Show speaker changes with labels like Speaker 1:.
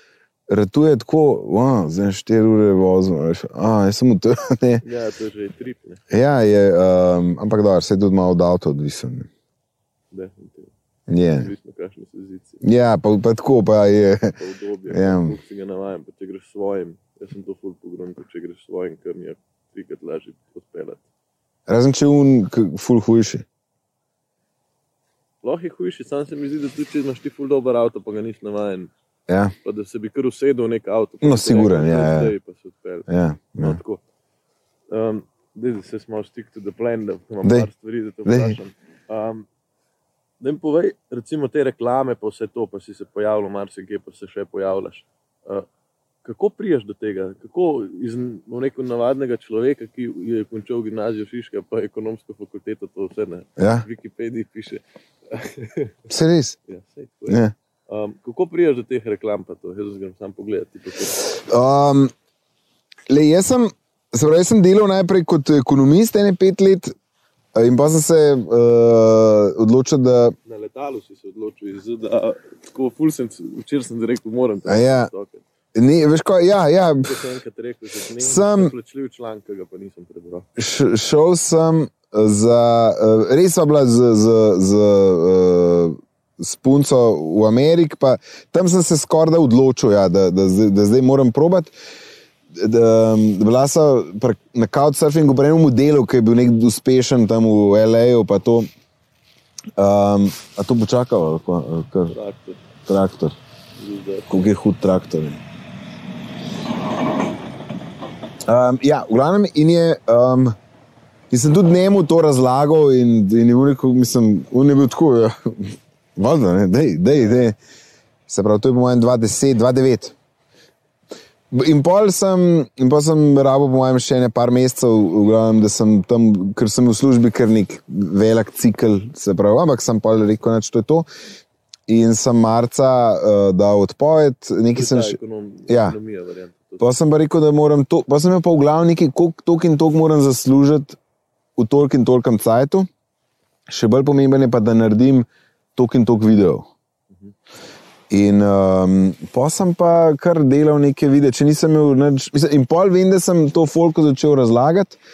Speaker 1: ratuje tako, wow, zdaj 4 ure vozim. a A, jaz sem utrujen.
Speaker 2: ja, to je že trip, ne,
Speaker 1: Ja, je, um, ampak dobro, se je tudi malo od avta odvisen. ne.
Speaker 2: definitivno.
Speaker 1: Je.
Speaker 2: Odvisno, kakšne so zici,
Speaker 1: Ja, pa, pa tako pa je.
Speaker 2: pa obdobje,
Speaker 1: Ja.
Speaker 2: kako si ga navajen, pa če greš svojim, jaz sem to ful pogrom, če greš svojim, ker mi je trikrat lažje odpeljati.
Speaker 1: Razen če un, ful hujši.
Speaker 2: Lahko je hujši, sam se mi zdi, da tudi če imaš ti ful dober avto, pa ga nisi navajen,
Speaker 1: Ja,
Speaker 2: pa da se bi kar usedel v nek avto.
Speaker 1: No, siguren, ja, ja.
Speaker 2: "Zdaj pa se odpelje.
Speaker 1: ja,
Speaker 2: No,
Speaker 1: ja.
Speaker 2: tako. Um, daj, da se smo stick to the plan, da imam
Speaker 1: Daj.
Speaker 2: par stvari, da te vprašam. Um, da mi povej, recimo te reklame, pa vse to, pa si se pojavljal, marsikje pa se še pojavljaš. Uh, kako priješ do tega? Kako iz rekel, navadnega človeka, ki je končal gimnazijo Šiška, pa ekonomsko fakulteto, to vse na
Speaker 1: ja.
Speaker 2: Wikipediji piše.
Speaker 1: Vse res.
Speaker 2: ja, je.
Speaker 1: Ja.
Speaker 2: Um, kako priješ do teh reklam? Pa to? Jaz grem sam pogledati.
Speaker 1: Um, le, jaz, sem, se pravi, sem delal najprej kot ekonomist, ene pet let, eh, in pa sem se uh, odločil, da
Speaker 2: Na letalu si se odločil, iz ZDA, tako ful sem, včeraj sem rekel, moram
Speaker 1: ja. ne, veš, ko, ja, ja,
Speaker 2: sem enkrat rekel, dnevno
Speaker 1: Sem-
Speaker 2: plačljiv članek, ki ga pa nisem prebral.
Speaker 1: šel sem za, uh, res sva bila z, z, z uh, s punco v Ameriki, pa tam sem se skoraj da odločil, ja, da, da, zdaj- da zdaj moram probati. Da, da bila pri- na Couchsurfingu pri enem modelu, ki je bil nek uspešen tam v L.A. Pa to, um, a to počakalo, kar
Speaker 2: Traktor,
Speaker 1: traktor,
Speaker 2: zdaj.
Speaker 1: kako je hud traktor. je. Um, ja, v glavnem in je. Um, In sem tudi njemu to razlagal, in, in je rekel, mislim, on je bil tako, ja, valjda, ne, dej, dej, dej. Se pravi, to je po mojem 2010, 2009. In pol sem, in pol sem rabo, po mojem, še ne par mesecev, v glavnem, da sem tam, ker sem v službi kar nek velik cikl, se pravi, ampak sem pol rekel, da je to. In sem marca uh, dal odpoved, nekaj sem še.
Speaker 2: Ekonom,
Speaker 1: Ja. Pa sem pa rekel, da moram to, pa sem imel pa v glavu nekaj, koliko tok in tok moram zaslužiti v tolk in tolkem cajtu. Še bolj pomemben je pa, da naredim tok in tok videov. In um, pa sem pa kar delal neke videe, če nisem imel nič. Mislim, in pol vem, da sem to folko začel razlagati.